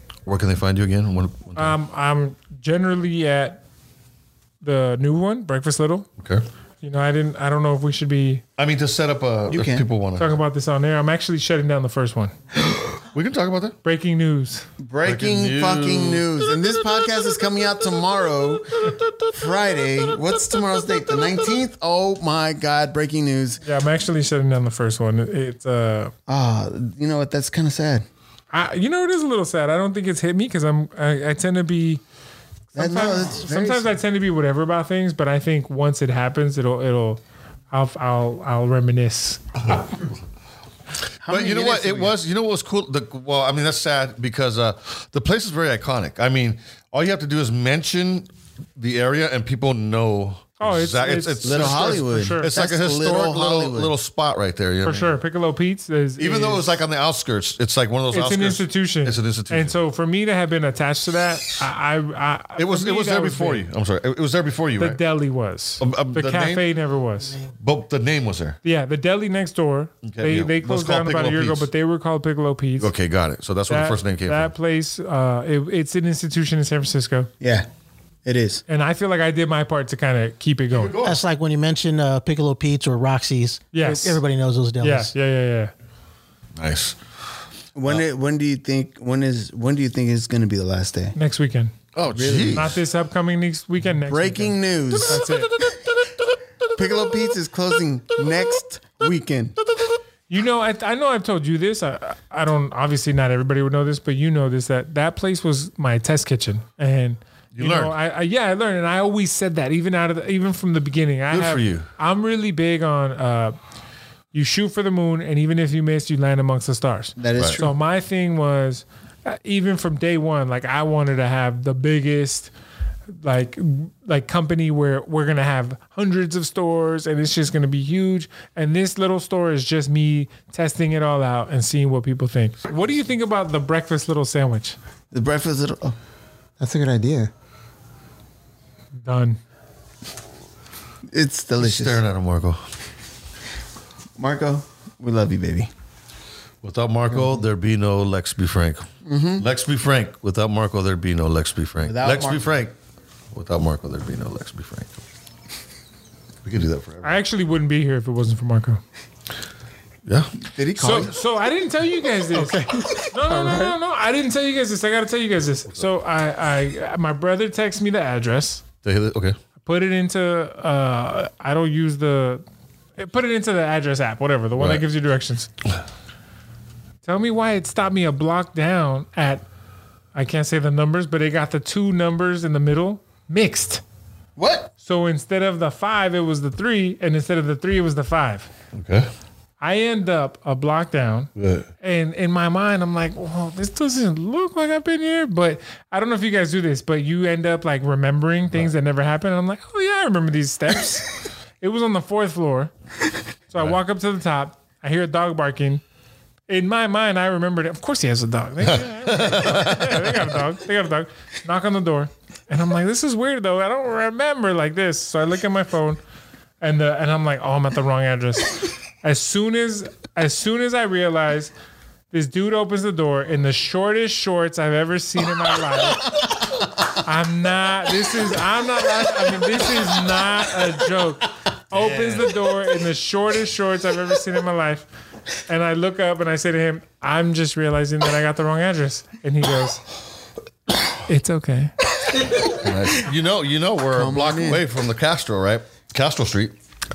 Where can they find you again? One, one time. Um, I'm generally at the new one, Breakfast Little. okay. You know, I didn't. I don't know if we should be I mean, to set up a. You if can. people want talking to. about this on air. I'm actually shutting down the first one. We can talk about that. Breaking news. Breaking Breaking fucking news. news. And this podcast is coming out tomorrow, Friday. What's tomorrow's date? The 19th? Oh my God. Breaking news. Yeah, I'm actually shutting down the first one. It- It's uh, Ah, you know what? That's kind of sad. I, you know, it is a little sad. I don't think it's hit me because I'm. I, I tend to be. That- no, that's Sometimes, very sometimes I tend to be whatever about things, but I think once it happens, it'll it'll. I'll I'll I'll reminisce. How But many you know minutes what? do It we was. You know what was cool? The, well, I mean, that's sad because uh, the place is very iconic. I mean, all you have to do is mention the area, and people know. Oh, it's- exact- it's got? Little historic- Hollywood. sure. It's like a That's historic little little, Hollywood. spot right there. you know For what I sure, Piccolo Pete's is mean? Even though it is- was like on the outskirts, it's like one of those. it's an outskirts- institution. It's an institution. And so for me to have been attached to that, I, I, I it was. for me, It was that there before big. you. I'm sorry. It, it was there before you, The right? deli was. Um, um, the, the cafe name? never was. but the name was there. Yeah, the deli next door. they yeah. they It was closed called down about a Piccolo year ago, Pete's. but they were called Piccolo Pete's. Okay, got it. So that's where That, the first name came that from. place, uh, it, it's an institution in San Francisco, Yeah, it is. and I feel like I did my part to kind of keep it going. That's like when you mention uh, Piccolo Pete's or Roxy's. Yes. Everybody knows those delis. Yeah, yeah, yeah, yeah. Nice. When it, when do you think when is when do you think it's going to be the last day? Next weekend, Oh, really? not this upcoming next weekend. Next Breaking news. Weekend. That's it. Piccolo Pete's is closing next weekend. You know, I, I know I've told you this. I, I don't, obviously, not everybody would know this, but you know this that that place was my test kitchen. And you, learned. Know, I, I, yeah, I learned. And I always said that, even out of the, even from the beginning. I Good for have, you. I'm really big on uh, you shoot for the moon, and even if you miss, you land amongst the stars. That is Right. true. So my thing was, uh, even from day one, like I wanted to have the biggest, like like company where we're gonna have hundreds of stores and it's just gonna be huge. And this little store is just me testing it all out and seeing what people think. What do you think about the breakfast little sandwich? The breakfast. Little, oh, That's a good idea. Done. it's delicious. Staring at him, Marco. Marco, we love you, baby. Without Marco, there'd be no Lex B. Frank. Lex B. Frank. Without Marco, there'd be no Lex B. Frank. Without Lex B. Marco. Frank. Without Marco, there'd be no Lex B. Frank. We could do that forever. I actually wouldn't be here if it wasn't for Marco. Yeah. Did he So, call you? so I didn't tell you guys this. No, no, no, no, no. I didn't tell you guys this. I gotta tell you guys this. So I, I, my brother texted me the address. They hit it? Okay. put it into uh I don't use the put it into the address app, whatever, the one that Right. gives you directions. Tell me why it stopped me a block down at I can't say the numbers, but it got the two numbers in the middle mixed. What? So instead of the five, it was the three, and instead of the three, it was the five. Okay. I end up a block down. And in my mind, I'm like, well, this doesn't look like I've been here. But I don't know if you guys do this, but you end up like remembering things that never happened. And I'm like, oh, yeah, I remember these steps. it was on the fourth floor. So I walk up to the top. I hear a dog barking. In my mind, I remembered it. Of course, he has a dog. They, yeah, they got a dog. They got a dog. Knock on the door. And I'm like, this is weird, though. I don't remember like this. So I look at my phone and the and I'm like, oh, I'm at the wrong address. as soon as as soon as I realize this dude opens the door in the shortest shorts I've ever seen in my life. I'm not. This is. I'm not. Laughing. I mean, this is not a joke. Opens the door in the shortest shorts I've ever seen in my life. And I look up and I say to him, I'm just realizing that I got the wrong address. And he goes, It's okay. You know, you know, we're a Come block on in. away from the Castro, right? Castro Street.